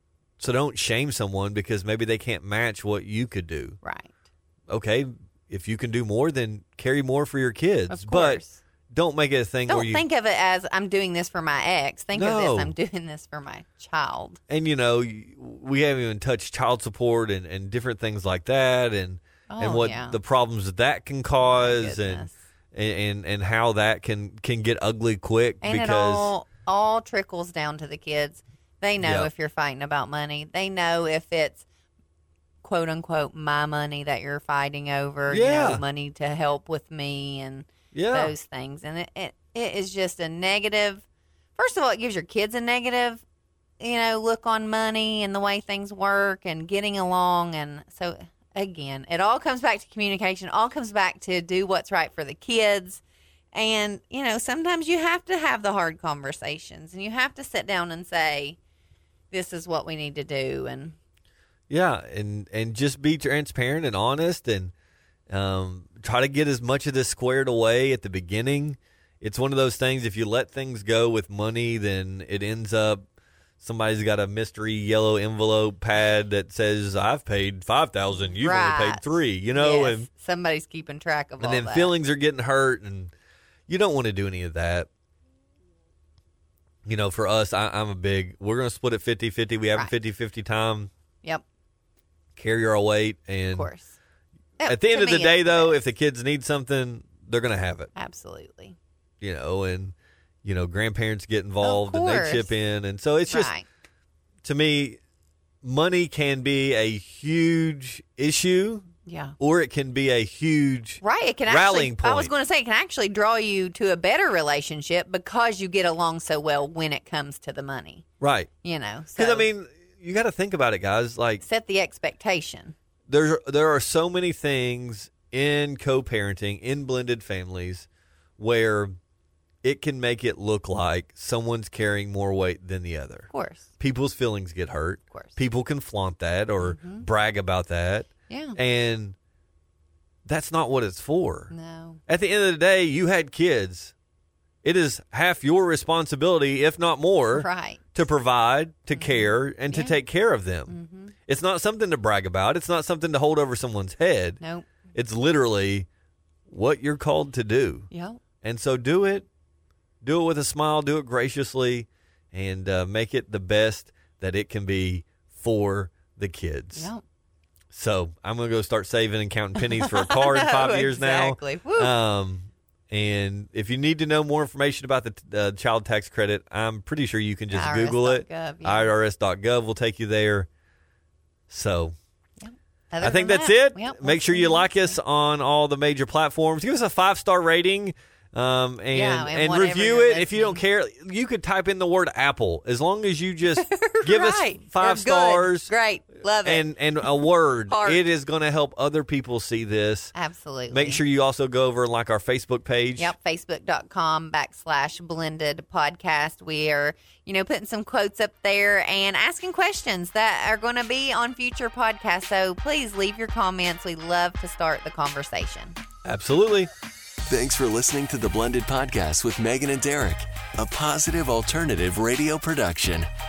So don't shame someone because maybe they can't match what you could do. right. Okay, if you can do more then carry more for your kids, Of but course. don't make it a thing Don't where you think of it as I'm doing this for my ex. Think No. of this I'm doing this for my child. and you know, you- we haven't even touched child support and and different things like that and and Oh, what yeah. Oh, the problems that, that can cause and, and and and how that can can get ugly quick And because it all all trickles down to the kids. They know Yeah. if you're fighting about money. They know if it's quote unquote my money that you're fighting over. You Yeah. know, money to help with me and yeah. those things. And it, it, it is just a negative. First of all, it gives your kids a negative, you know, look on money and the way things work and getting along. And so, again, it all comes back to communication, all comes back to do what's right for the kids. And, you know, sometimes you have to have the hard conversations and you have to sit down and say, this is what we need to do. And, Yeah, and and just be transparent and honest, and um, try to get as much of this squared away at the beginning. It's one of those things. If you let things go with money, then it ends up somebody's got a mystery yellow envelope pad that says I've paid five thousand, you've only Right. paid three. You know, yes, and somebody's keeping track of all and then that. feelings are getting hurt, and you don't want to do any of that. You know, for us, I, I'm a big. We're gonna split it 50-50. We have a Right. 50-50 time. yep, Carry our weight, and of course. at the end To of the me, day it's though best. if the kids need something they're gonna have it Absolutely. you know and you know grandparents get involved and they course. chip in and so it's just right. to me money can be a huge issue Yeah. or it can be a huge Right. It can rallying actually, I was point. going to say, it can actually draw you to a better relationship because you get along so well when it comes to the money, right you know? because So i mean you got to think about it guys like set the expectation. there's there are so many things in co-parenting in blended families where it can make it look like someone's carrying more weight than the other Of course. people's feelings get hurt. Of course. People can flaunt that or Mm-hmm. brag about that. Yeah. And that's not what it's for. No. At the end of the day, you had kids. It is half your responsibility, if not more, Right. Mm-hmm. to provide, to care, and to Yeah. Mm-hmm. take care of them. It's not something to brag about. It's not something to hold over someone's head. Nope. It's literally what you're called to do. Yeah. And so do it. Do it with a smile, do it graciously, and uh, make it the best that it can be for the kids. Yeah. So I'm going to go start saving and counting pennies for a car in five know, years exactly. Woo. now. Um, and if you need to know more information about the t- uh, child tax credit, I'm pretty sure you can just Google it. IRS.gov, yeah. IRS.gov will take you there. So Other I think than that's that, it. yep, we'll Make sure see you like us on all the major platforms. Give us a five star rating. Um, and Yeah, and and, whatever review it you're if you don't care. You could type in the word Apple as long as you just give Right. us five We're good. stars Great. Love it. and and a word. Heart. It is going to help other people see this. Absolutely. Make sure you also go over and like our Facebook page. Yep, facebook.com backslash blended podcast. We are, you know, putting some quotes up there and asking questions that are going to be on future podcasts. So please leave your comments. We love to start the conversation. Absolutely. Thanks for listening to the Blended Podcast with Megan and Derek, a positive alternative radio production.